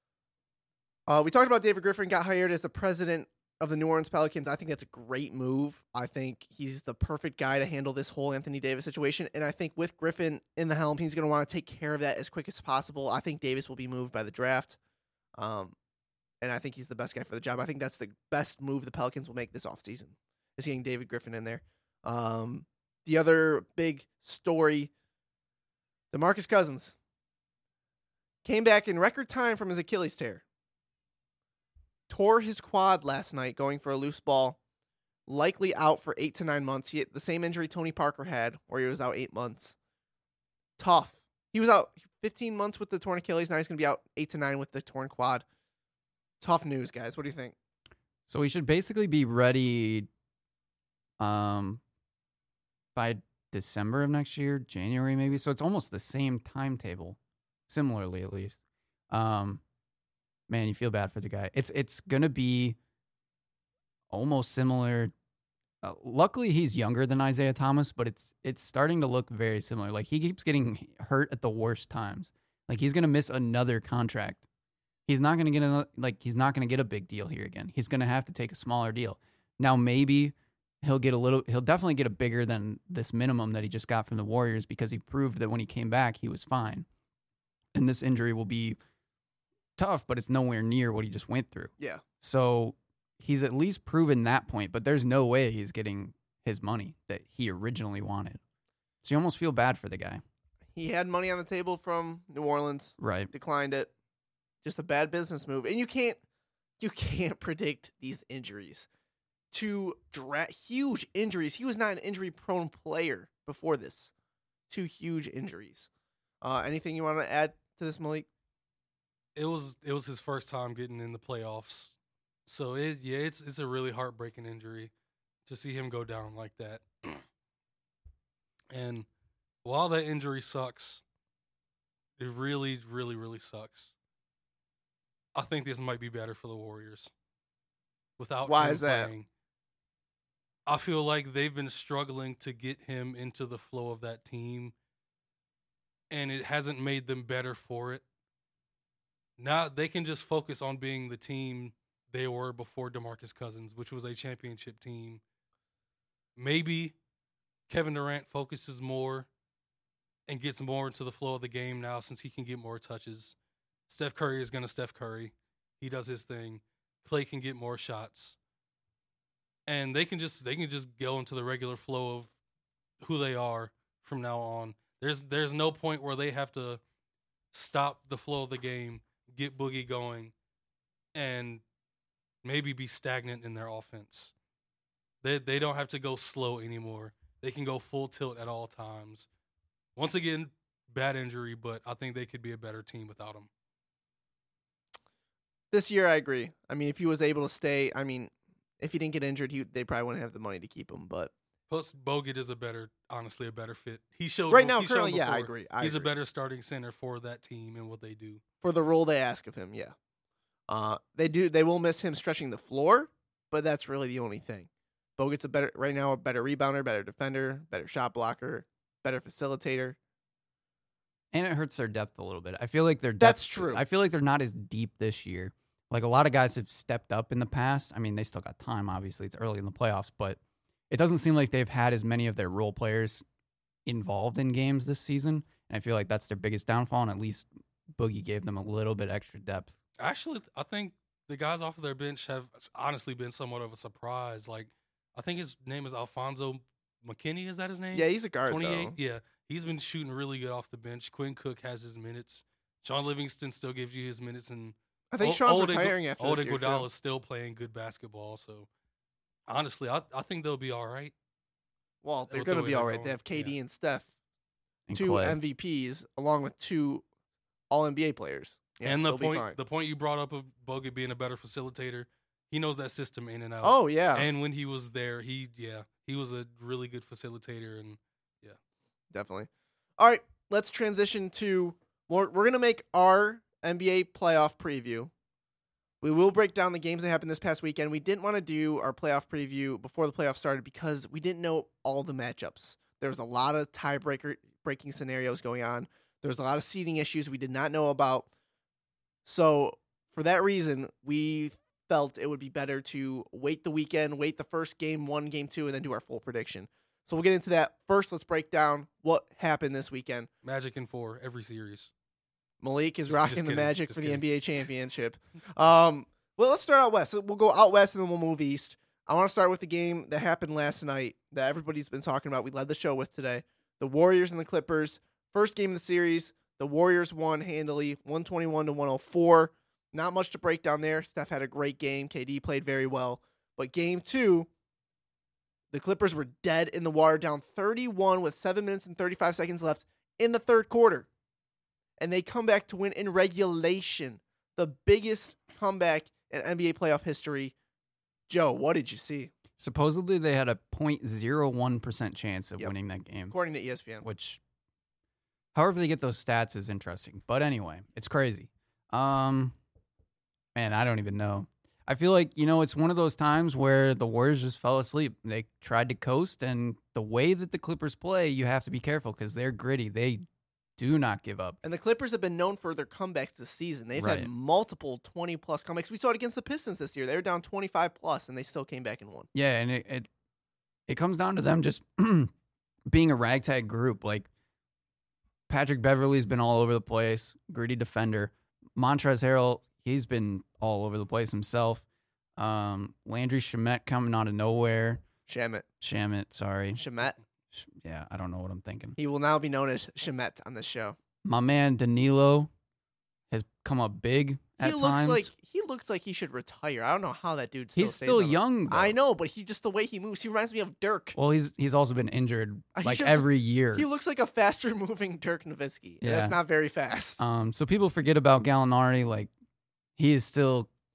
Uh, we talked about David Griffin got hired as the president of the New Orleans Pelicans. I think that's a great move. I think he's the perfect guy to handle this whole Anthony Davis situation. And I think with Griffin in the helm, he's going to want to take care of that as quick as possible. I think Davis will be moved by the draft. Um, and I think he's the best guy for the job. I think that's the best move the Pelicans will make this offseason is getting David Griffin in there. Um, the other big story, DeMarcus Cousins came back in record time from his Achilles tear. Tore his quad last night going for a loose ball, likely out for eight to nine months. He had the same injury Tony Parker had, where he was out eight months. Tough. He was out 15 months with the torn Achilles. Now he's going to be out eight to nine with the torn quad tough news, guys. What do you think? So we should basically be ready um by December of next year, January maybe. So it's almost the same timetable, similarly at least. Um man, you feel bad for the guy. It's it's going to be almost similar uh, luckily he's younger than Isaiah Thomas, but it's it's starting to look very similar. Like he keeps getting hurt at the worst times. Like he's going to miss another contract he's not going to get another like he's not going to get a big deal here again. He's going to have to take a smaller deal. Now maybe he'll get a little he'll definitely get a bigger than this minimum that he just got from the Warriors because he proved that when he came back he was fine. And this injury will be tough, but it's nowhere near what he just went through. Yeah. So he's at least proven that point, but there's no way he's getting his money that he originally wanted. So you almost feel bad for the guy, He had money on the table from New Orleans, right? declined it. Just a bad business move. And you can't you can't predict these injuries. Two dra- huge injuries. He was not an injury prone player before this. Two huge injuries. Uh, anything you want to add to this, Malik? it was it was his first time getting in the playoffs. So it yeah, it's it's a really heartbreaking injury to see him go down like that. and while that injury sucks, it really, really, really sucks. I think this might be better for the Warriors. Without Why him is that? playing. I feel like they've been struggling to get him into the flow of that team, and it hasn't made them better for it. Now they can just focus on being the team they were before DeMarcus Cousins, which was a championship team. Maybe Kevin Durant focuses more and gets more into the flow of the game now since he can get more touches. Steph Curry is going to Steph Curry. He does his thing. Clay can get more shots. And they can just they can just go into the regular flow of who they are from now on. There's there's no point where they have to stop the flow of the game, get Boogie going, and maybe be stagnant in their offense. They they don't have to go slow anymore. They can go full tilt at all times. Once again, bad injury, but I think they could be a better team without him. This year, I agree. I mean, if he was able to stay, I mean, if he didn't get injured, he, they probably wouldn't have the money to keep him. But Plus, Bogut is a better, honestly, a better fit. He showed right now, he showed currently, yeah, I before. agree. I He's a agree. better starting center for that team and what they do. for the role they ask of him. Yeah, uh, they do. They will miss him stretching the floor, but that's really the only thing. Bogut's a better right now, a better rebounder, better defender, better shot blocker, better facilitator. and it hurts their depth a little bit. I feel like their depth, That's true. I feel like they're not as deep this year. Like a lot of guys have stepped up in the past. I mean, they still got time. Obviously, it's early in the playoffs, but it doesn't seem like they've had as many of their role players involved in games this season. And I feel like that's their biggest downfall. And at least Boogie gave them a little bit extra depth. Actually, I think the guys off of their bench have honestly been somewhat of a surprise. Like, I think his name is Alfonso McKinney. Is that his name? Yeah, he's a guard 28. though. Yeah, he's been shooting really good off the bench. Quinn Cook has his minutes. John Livingston still gives you his minutes, and I think Ol- Sean's Old Iguod- retiring after Old this year. Iguodala Too. is still playing good basketball. So, honestly, I, I think they'll be all right. Well, they're with the going to way be they're all right. going, They have KD yeah. and Steph, And two Clay. MVPs, along with two All NBA players. Yeah, and the they'll be point fine. the point you brought up of Bogut being a better facilitator, he knows that system in and out. oh yeah, and when he was there, he yeah, he was a really good facilitator and definitely. All right, let's transition to more. We're gonna make our NBA playoff preview. We will break down the games that happened this past weekend. We didn't want to do our playoff preview before the playoffs started because we didn't know all the matchups. There was a lot of tiebreaker breaking scenarios going on. There was a lot of seating issues we did not know about. So for that reason, we felt it would be better to wait the weekend, wait the first game one, game two, and then do our full prediction. So we'll get into that. First, let's break down what happened this weekend. Magic in four every series. Malik is Just- rocking just the kidding, Magic just for the kidding. NBA championship. Um, well, let's start out west. So we'll go out west and then we'll move east. I want to start with the game that happened last night that everybody's been talking about. We led the show with today. The Warriors and the Clippers. First game of the series. The Warriors won handily, 121 to 104. Not much to break down there. Steph had a great game. KD played very well. But game two, the Clippers were dead in the water, down 31 with seven minutes and 35 seconds left in the third quarter and they come back to win in regulation. The biggest comeback in NBA playoff history. Joe, what did you see? Supposedly, they had a 0.01% chance of Yep. winning that game. According to E ESPN. which however they get those stats is interesting. But anyway, it's crazy. Um man, I don't even know. I feel like, you know, it's one of those times where the Warriors just fell asleep. They tried to coast and the way that the Clippers play, you have to be careful cuz they're gritty. They do not give up. And the Clippers have been known for their comebacks this season. They've had Right. multiple 20 plus comebacks. We saw it against the Pistons this year. They were down 25 plus and they still came back and won. Yeah, and it it, it comes down to them just being a ragtag group. Like Patrick Beverly's been all over the place, gritty defender. Montrez Harrell, he's been all over the place himself. Um, Landry Shamet coming out of nowhere. Shemet. Shamit, sorry. Shemet. Sh- Yeah, I don't know what I'm thinking. He will now be known as Shemet on this show. My man Danilo has come up big He at looks times. like he looks like he should retire. I don't know how that dude still he's stays still on the- young. I though. know, but he just the way he moves, he reminds me of Dirk. Well, he's he's also been injured He like just- every year. He looks like a faster moving Dirk Nowitzki. and Yeah. That's not very fast. Um, so people forget about Gallinari. Like he is still